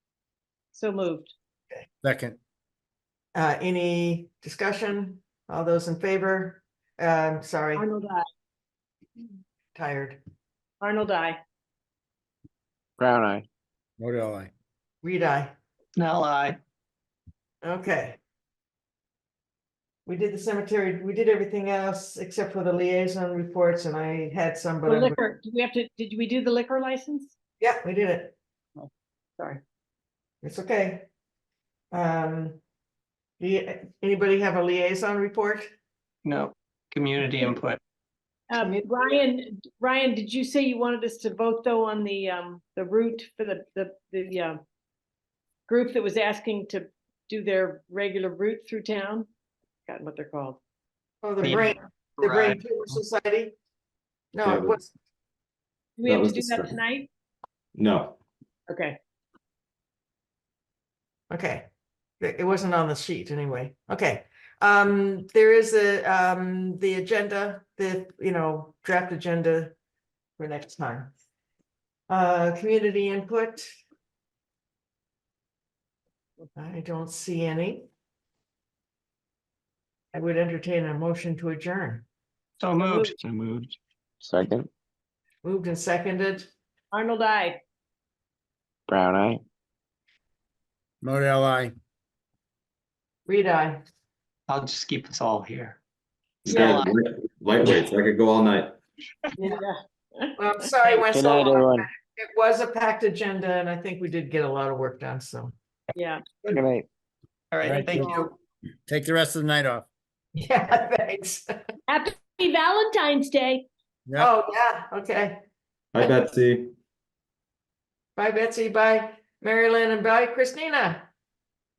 So moved. Second, Uh, any discussion? All those in favor? Uh, I'm sorry, Arnold, I. tired. Arnold, I. Brown eye. Modell, I. Reed, I. Nell, I. Okay. We did the cemetery, we did everything else except for the liaison reports and I had some, The but, I'm- liquor, do we have to, did we do the liquor license? yeah, we did it. Sorry. It's okay. Um. Do you, anybody have a liaison report? No, community input. Um, Ryan, Ryan, did you say you wanted us to vote though on the, um, the route for the, the, the, uh, group that was asking to do their regular route through town? Forgotten what they're called. Oh, the Yeah. brain, the Brain Right. Tumor Society? No, Yeah, it but- was, Do we That have to was do that discussed. tonight? No, Okay, okay. It it wasn't on the sheet anyway. Okay. Um, there is a, um, the agenda, the, you know, draft agenda for next time. Uh, community input. I don't see any. I would entertain a motion to adjourn. So moved. So moved. Second. Moved and seconded. Arnold, I. Brown eye. Modell, I. Reed, I. I'll just keep us all here. it's Yeah. good. Lightweight, so I could go all night. Well, I'm sorry, went Good so night, long. everyone. It was a packed agenda and I think we did get a lot of work done, so. Yeah. Good night. All right, Right. thank you. Take the rest of the night off. Yeah, thanks. Happy Valentine's Day. Yeah. Oh, yeah, okay. Hi, Betsy. Bye Betsy, bye Mary Lynn and bye Christina.